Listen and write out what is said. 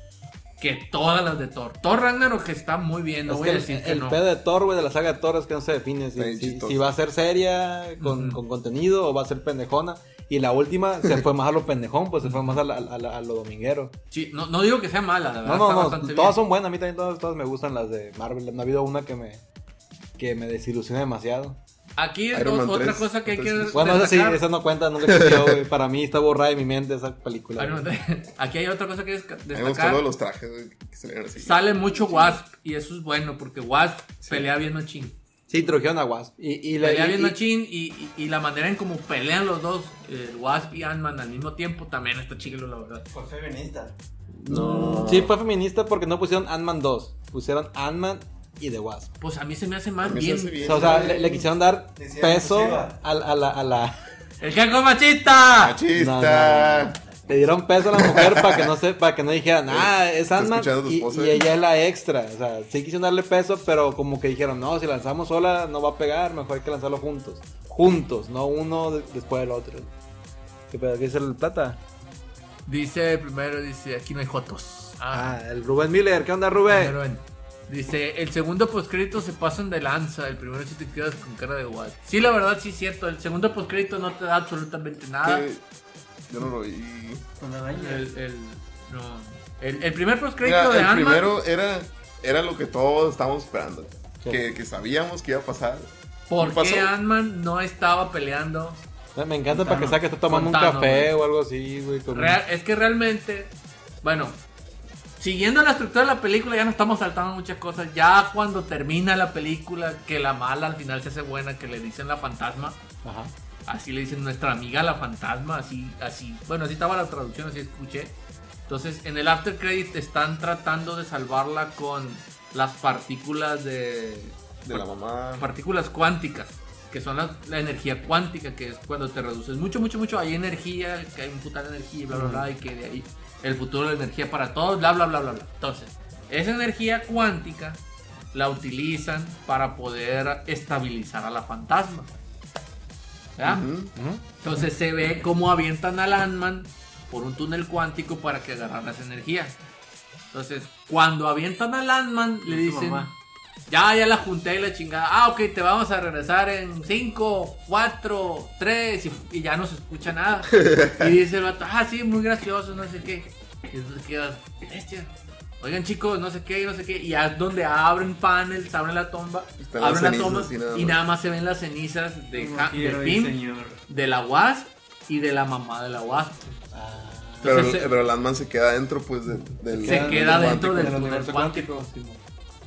que todas las de Thor. Thor Ragnarok está muy bien, no Es voy que a el, decir que el no. pedo de Thor, güey, de la saga de Thor es que no se define Está si, bien si- chistoso. si va a ser seria, con, Ujú. con contenido, o va a ser pendejona. Y la última se fue más a lo pendejón, pues se fue más a, la- a la- a lo dominguero. Sí, no, no digo que sea mala, la verdad. No, no, Ah, está no, bastante todas bien. son buenas, a mí también todas, todas me gustan las de Marvel. No ha habido una que me, que me desilusiona demasiado. Aquí es Iron Man otra 3, cosa que hay que entonces- Bueno, esa sí, destacar. esa no cuenta, nunca existió, güey. Para mí está borrada de mi mente esa película. Ay, Ah, no, güey. Aquí hay otra cosa que desca- A mí me gustó lo de destacar. los trajes, güey, que salieron así. Sale mucho Wasp y eso es bueno porque Wasp pelea bien machín. Sí, introdujeron a Wasp. Y, y le- Pelea y- bien y- machín y, y- y la manera en como pelean los dos, el Wasp y Ant-Man al mismo tiempo, también está chiquilo, la verdad. Fue feminista. No. Sí, fue feminista porque no pusieron Ant-Man 2. Pusieron Ant-Man y The Wasp. Pues a mí se me hace más A mí se bien. hace O bien. sea, o sea, le, le quisieron dar Le hicieron peso inclusiva. a, la- a la, a la- ¡El caco machista! Machista. Le dieron peso a la mujer para que no se, para que no dijeran, ah, es Ant-Man Eh, escuchando tu y, esposa. eh? y ella es la extra. O sea, sí quisieron darle peso, pero como que dijeron, no, si lanzamos sola no va a pegar, mejor hay que lanzarlo juntos. Juntos, no uno de- después del otro. ¿Qué pedo? ¿Qué dice el plata? Dice primero, dice, aquí no hay Jotos. Ah, Ah, el Rubén Miller, ¿qué onda Rubén? primero en- Dice, el segundo postcrédito se pasan de lanza, el primero si te quedas con cara de Wasp. Sí, la verdad, sí es cierto, el segundo postcrédito no te da absolutamente Ah. nada. Que- Yo no lo vi. Con araña. El, el, no. el, el primer Mira, postcrédito de el Ant-Man. primero era, era lo que todos estábamos esperando. ¿Qué? Que, que sabíamos que iba a pasar. ¿Por pasó? qué Ant-Man no estaba peleando? Me encanta para que sea que está tomando Contano, un café güey. o algo así, güey. con- Real- es que realmente, bueno, siguiendo la estructura de la película ya nos estamos saltando muchas cosas. Ya cuando termina la película, que la mala al final se hace buena, que le dicen la fantasma, Ajá. así le dicen nuestra amiga la fantasma, así, así. Bueno, así estaba la traducción, así escuché. Entonces, en el after credit están tratando de salvarla con las partículas de De la mamá. partículas cuánticas, que son la, la energía cuántica, que es cuando te reduces mucho, mucho, mucho. Hay energía, que hay un putal de energía, y bla, bla, bla, y que de ahí el futuro de la energía para todos, bla, bla, bla, bla, bla. Entonces, esa energía cuántica la utilizan para poder estabilizar a la fantasma. ¿Verdad? Ujú. Ujú. Entonces se ve cómo avientan al Ant-Man por un túnel cuántico para que agarrara esa energía. Entonces, cuando avientan al Ant-Man, le Y su dicen: mamá. Ya, ya la junté y la chingada. Ah, ok, te vamos a regresar en 5, 4, 3. Y ya no se escucha nada. Y dice el vato: Ah, sí, muy gracioso, no sé qué. Y entonces quedas, bestia. Oigan, chicos, no sé qué, no sé qué. Y ya es donde abren panels, abren la tumba, Están las abren la cenizas tumba. y nada Y más. nada más se ven las cenizas de, No Ha- quiero de ir, Pym señor. de la Wasp y de la mamá de la Wasp. Pero, Entonces, se- pero el Ant-Man se queda dentro, pues, de- del. Se del queda romántico. dentro del del túnel universo cuántico. cuántico, Simón.